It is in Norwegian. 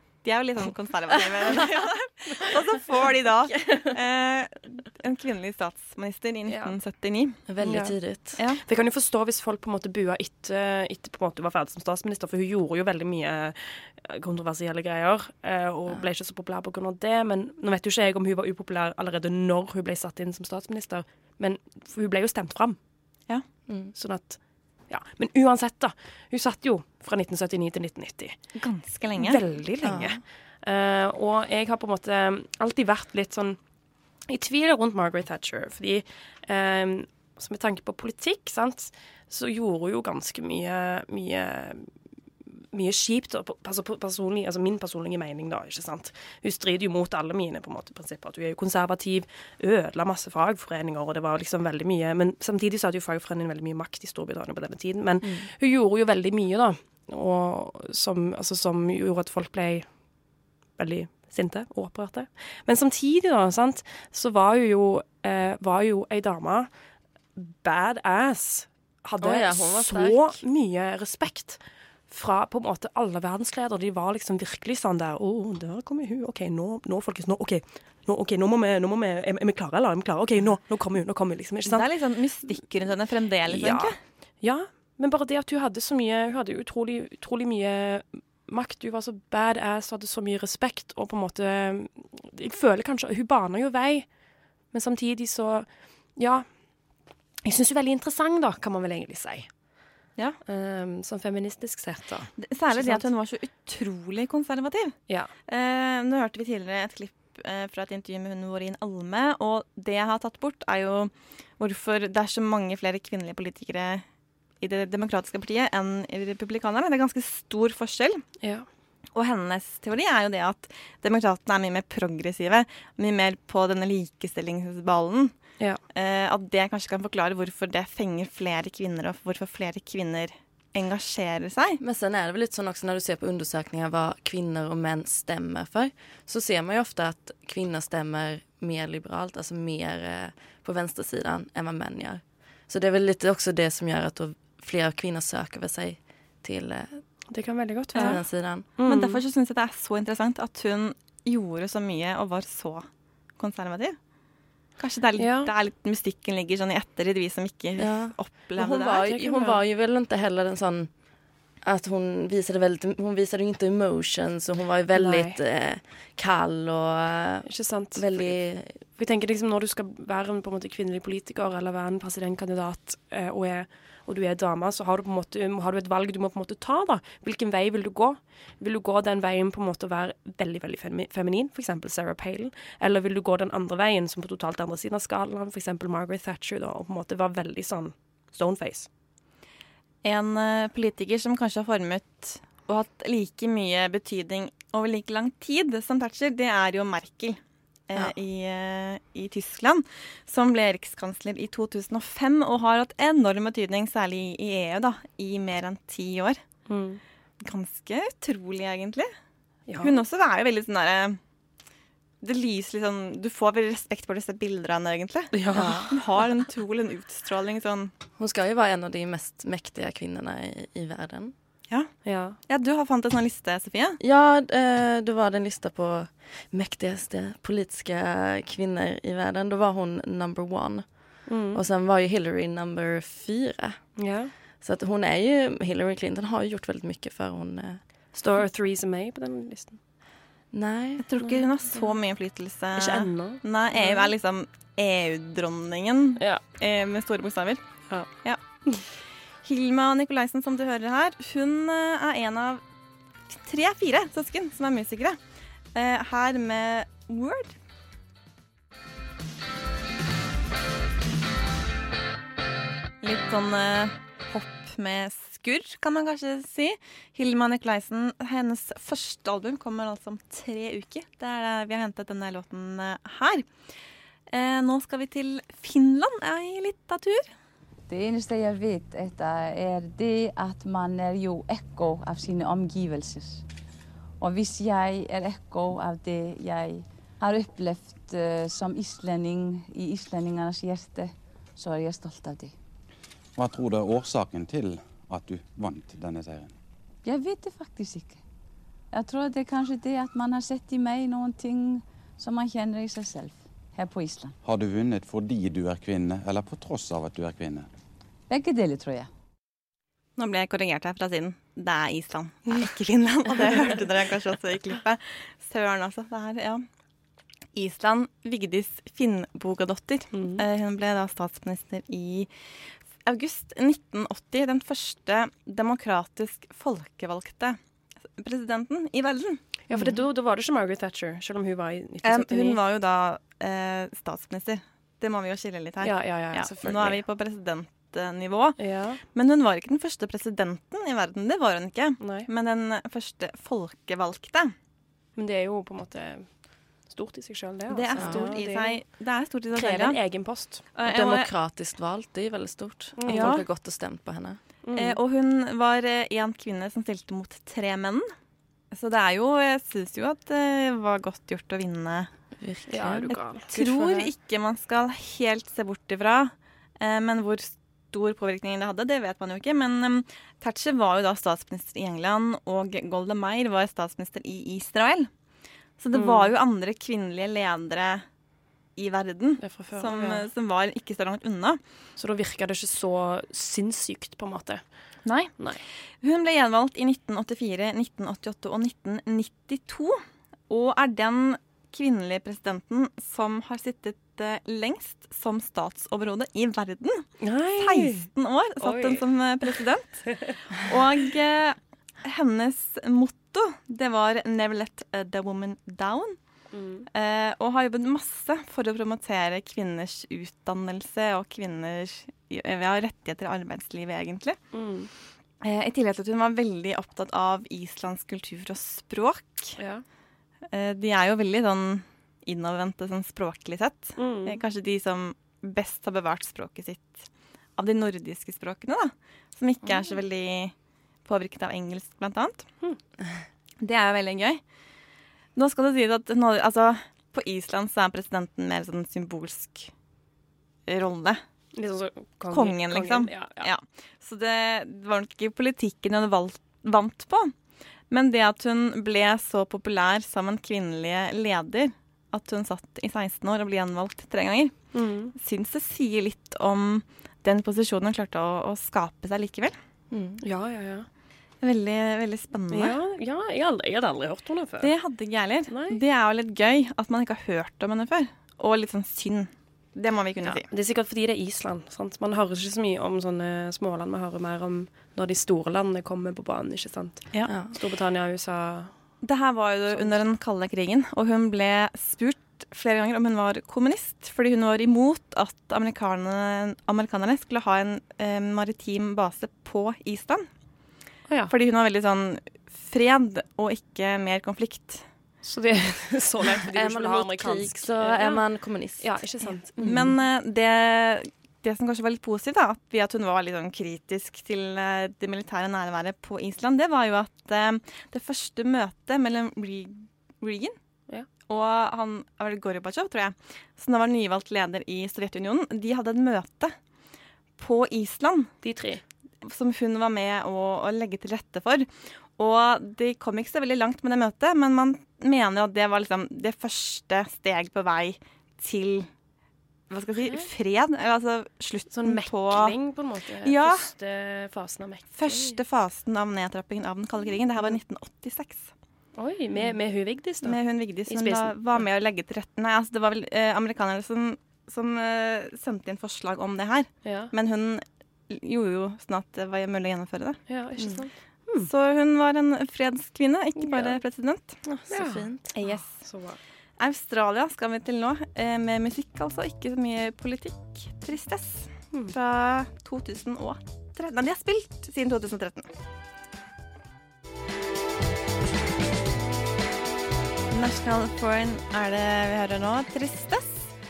De er jo litt sånn konservative. og så får de da eh, en kvinnelig statsminister i 1979. Veldig Ja. tidlig. Ja. For jeg kan jo forstå hvis folk på en måte bua etter, etter på en måte hun var ferdig som statsminister, for hun gjorde jo veldig mye eh, kontroversielle greier, eh, og ble ikke så populær pga. det. Men nå vet jo ikke jeg om hun var upopulær allerede når hun ble satt inn som statsminister, men hun ble jo stemt fram. Ja. Sånn at ja, Men uansett, da. Hun satt jo fra 1979 til 1990. Ganske lenge. Veldig lenge. Eh, og jeg har på en måte alltid vært litt sånn i tvil rundt Margaret Thatcher. Fordi eh, med tanke på politikk, sant, så gjorde hun jo ganske mye mye mye kjipt, og altså, personlig, altså min personlige mening, da. ikke sant? Hun strider jo mot alle mine på en måte, prinsipper. At hun er jo konservativ, ødela masse fagforeninger, og det var liksom veldig mye Men samtidig så hadde jo fagforeningen veldig mye makt i Storbritannia på denne tiden. Men hun gjorde jo veldig mye, da, og som, altså, som gjorde at folk ble veldig sinte og opprørte. Men samtidig, da, sant, så var hun jo, eh, var jo ei dame badass. Hadde oh, ja, så mye respekt fra på en måte alle verdensledere. De var liksom virkelig sånn der Å, der kommer hun. OK, nå, nå folkens. Nå, OK, nå, okay, nå må vi, nå må vi er, er vi klare, eller? Er vi klare? OK, nå, nå kommer hun. Nå kommer hun, liksom. Ikke sant? Det er liksom sånn mystikk rundt henne fremdeles, Ja. egentlig. Ja, men bare det at hun hadde så mye Hun hadde utrolig, utrolig mye makt. Hun var så badass, hadde så mye respekt, og på en måte Jeg føler kanskje Hun baner jo vei, men samtidig så Ja. Jeg syns hun er veldig interessant, da, kan man vel egentlig si. Ja. Um, sånn feministisk sett, da. Særlig det at hun var så utrolig konservativ. Ja. Uh, nå hørte vi tidligere et klipp eh, fra et intervju med hun Vårin Alme, og det jeg har tatt bort, er jo hvorfor det er så mange flere kvinnelige politikere i Det demokratiske partiet enn i Republikanerne. Det er ganske stor forskjell. Ja. Og hennes teori er jo det at demokratene er mye mer progressive, mye mer på denne likestillingsballen. Ja. Eh, at det kanskje kan forklare hvorfor det fenger flere kvinner, og hvorfor flere kvinner engasjerer seg. Men sen er det vel litt sånn også når du ser på undersøkelser hva kvinner og menn stemmer for, Så ser man jo ofte at kvinner stemmer mer liberalt, altså mer eh, på venstresiden enn hva menn gjør. Så det er vel litt også det som gjør at flere kvinner søker ved seg til eh, Det kan veldig godt være. den siden. Men derfor så syns jeg det er så interessant at hun gjorde så mye og var så konservativ. Kanskje det er litt, Ja. det er litt mystikken ligger sånn i ettertid, vi som ikke Ja. opplevde hon det. var, ju, hon var ju väl inte heller en sånn att hon visade väldigt, hon visade ju inte emotions och hon var ju väldigt eh, kall och eh, Ikke sant? väldigt For jeg tenker liksom Når du skal være en på en måte kvinnelig politiker eller være en presidentkandidat, eh, og, er, og du er dame, så har du måte har du et valg du må på en måte ta. da. Hvilken vei vil du gå? Vil du gå den veien på en måte å være veldig veldig femi- feminin, f.eks. Sarah Palin? Eller vil du gå den andre veien, som på totalt andre siden av skalaen, f.eks. Margaret Thatcher, da, og på en måte være veldig sånn stoneface? En eh, politiker som kanskje har formet og hatt like mye betydning over like lang tid som Thatcher, det er jo Merkel. Eh, Ja. I, eh, I Tyskland, som ble rikskansler i 2005 og har hatt enorm betydning, særlig i EU, da, i mer enn ti år. Ganske utrolig, egentlig. Ja. Hun også er jo veldig sånn derre Det lyser litt sånn Du får veldig respekt for disse henne, egentlig. Ja. Hun har en utrolig utstråling sånn Hun skal jo være en av de mest mektige kvinnene i, i världen. Ja. ja. du har fant en sånn liste, Sofie. Ja, det var den en lista på mektigste politiske kvinner i verden. Da var hun number one. Mm. Og sen var jo Hillary number fire. Ja. Så at hun er jo Hillary Clinton har jo gjort veldig mye før hun står Står Theresa May på den listen? Nei. Jeg tror ikke hun har så mye innflytelse. Ikke ennå. Nei, EU er liksom EU-dronningen ja. med store bokstaver. Ja. Ja. Hilma Nikolaisen, som du hører her, hun eh, er en av tre-fire søsken som er musikere. Eh, her med Word. Litt sånn eh, hopp med skurr, kan man kanskje si. Hilma Nikolaisen, hennes første album kommer altså om tre uker. Det er det vi har hentet denne låten eh, her. Eh, nå skal vi til Finland ei lita tur. Det eneste jeg vet, er det at man er jo ekko av sine omgivelser. Og hvis jeg er ekko av det jeg har opplevd eh, som islending i islendingenes hjerte, så er jeg stolt av det. Hva tror du er årsaken til at du vant denne serien? Jeg vet det faktisk ikke. Jeg tror det er kanskje det at man har sett i meg noen ting som man kjenner i seg selv her på Island. Har du vunnet fordi du er kvinne, eller på tross av at du er kvinne? Begge deler, tror jeg. Nå ble jeg korrigert her fra siden. Det er Island, det er ikke Finland. Og det hørte dere kanskje også i klippet. Søren, altså. Det er, ja. Island, Vigdis Finnbogadottir. Mm. Hun ble da statsminister i august 1980. Den første demokratisk folkevalgte presidenten i verden. Ja, for det, da, var det ikke Margaret Thatcher, selv om hun var i Eh, 1979. Hun var jo da eh, statsminister. Det må vi jo skille litt her. Ja, ja, ja, selvfølgelig. Nå er vi på presidentnivå. Men hun var ikke den første presidenten i verden. Det var hun ikke. Men den første folkevalgte. Men det er jo på en måte stort i seg sjøl, det. Det er altså. stort i det seg. Det er stort i seg selv. Krever en egen post. Demokratisk og- valt, det er veldig stort. Att Ja. folk har gått og stemt på henne. Eh, og hun var én kvinne som stilte mot tre menn. Så det er jo Jeg syns jo at det var godt gjort å vinne. Ja, er du gal. Jeg tror ikke man skal helt se bort ifra, eh, men hvor stor påvirkning det hadde, det vet man jo ikke. Men um, Thatcher var jo da statsminister i England, og Golda Meir var statsminister i Israel. Så det Mm. var jo andre kvinnelige ledere i verden før, som, ja. som var ikke så langt unna. Så da virka det ikke så sinnssykt, på en måte. Nei. Nei. Hun ble gjenvalgt i 1984, 1988 og 1992, og er den kvinnelige presidenten som har sittet eh, lengst som statsoverhode i verden. 16 år satt Oi. hun som eh, president. Og eh, hennes motto, det var 'Never let eh, the woman down'. Eh, og har jobbet masse for å promotere kvinners utdannelse og kvinners ja, rettigheter i arbeidslivet, egentlig. Eh, I tillegg til at hun var veldig opptatt av islandsk kultur og språk. Ja. de er jo veldig sånn innovervendte sånn språklig sett. Mm. Eh, kanskje de som best har bevart språket sitt av de nordiske språkene, da. Som ikke er så veldig påvirket av engelsk, blant annet. Det er jo veldig gøy. Nå skal det sies at nå, altså, på Island så er presidenten mer sånn symbolsk rolle. Litt sånn som konge- kongen, liksom. kongen, ja, Ja. Så det var nok ikke politikken hun valgt vant på. Men det at hun ble så populær som en kvinnelig leder, at hun satt i 16 år og ble gjenvalgt tre ganger, Mm. syns det sier litt om den posisjonen hun klarte å, å skape seg likevel. Ja, ja, ja. Veldig, veldig spennende. Ja, ja jeg, aldri, jeg hadde aldri hørt om henne før. Det hadde ikke jeg heller. Det er jo litt gøy at man ikke har hørt om henne før. Og litt sånn synd. Det må vi kunne Ja, si. det er sikkert fordi det er Island. Sant? Man hører ikke så mye om sånne småland. Man hører mer om når de store landene kommer på banen. ikke sant? Ja. Storbritannia, USA Det her var jo under den kalde krigen, og hun ble spurt flere ganger om hun var kommunist, fordi hun var imot at amerikanerne, amerikanerne skulle ha en eh, maritim base på Island. Fordi hun var veldig sånn fred og ikke mer konflikt. Så det er så lett fordi Er du man ikke vil ha imot krig, amerikansk så er man kommunist. Ja, ikke sant. Men eh, det, det som kanskje var litt positivt, da, at, at hun var litt sånn kritisk til eh, det militære nærværet på Island, det var jo at eh, det første møtet mellom Regan ja. og han Gorbatsjov, tror jeg, som da var nyvalgt leder i Sovjetunionen, de hadde et møte på Island. De tre. Som hun var med å, å legge til rette for. Og de kom ikke så veldig langt med det møtet, men man mener at det var liksom det første steg på vei til hva skal jeg si, fred. Eller altså slutten Sånn på mekling, på en måte. Ja. Første fasen av mekling. Første fasen av nedtrappingen av den kalde krigen. Det her var 1986. Oi, med, med hun Vigdis, da? Med hun Vigdis, som da var med å legge til rette Nei, altså det var vel eh, amerikanere som, som eh, sendte inn forslag om det her. Ja. Men hun gjorde jo sånn at det var mulig å gjennomføre det. Ja, ikke sant? Så hun var en fredskvinne, ikke bare president. så fint. Yes. Så bra. Australia skal vi til nå, eh, med musikk altså. Ikke så mye politikk. Tristess. Fra 2013. Nei, de har spilt siden 2013. National Foreign er det vi hører nå. Tristess.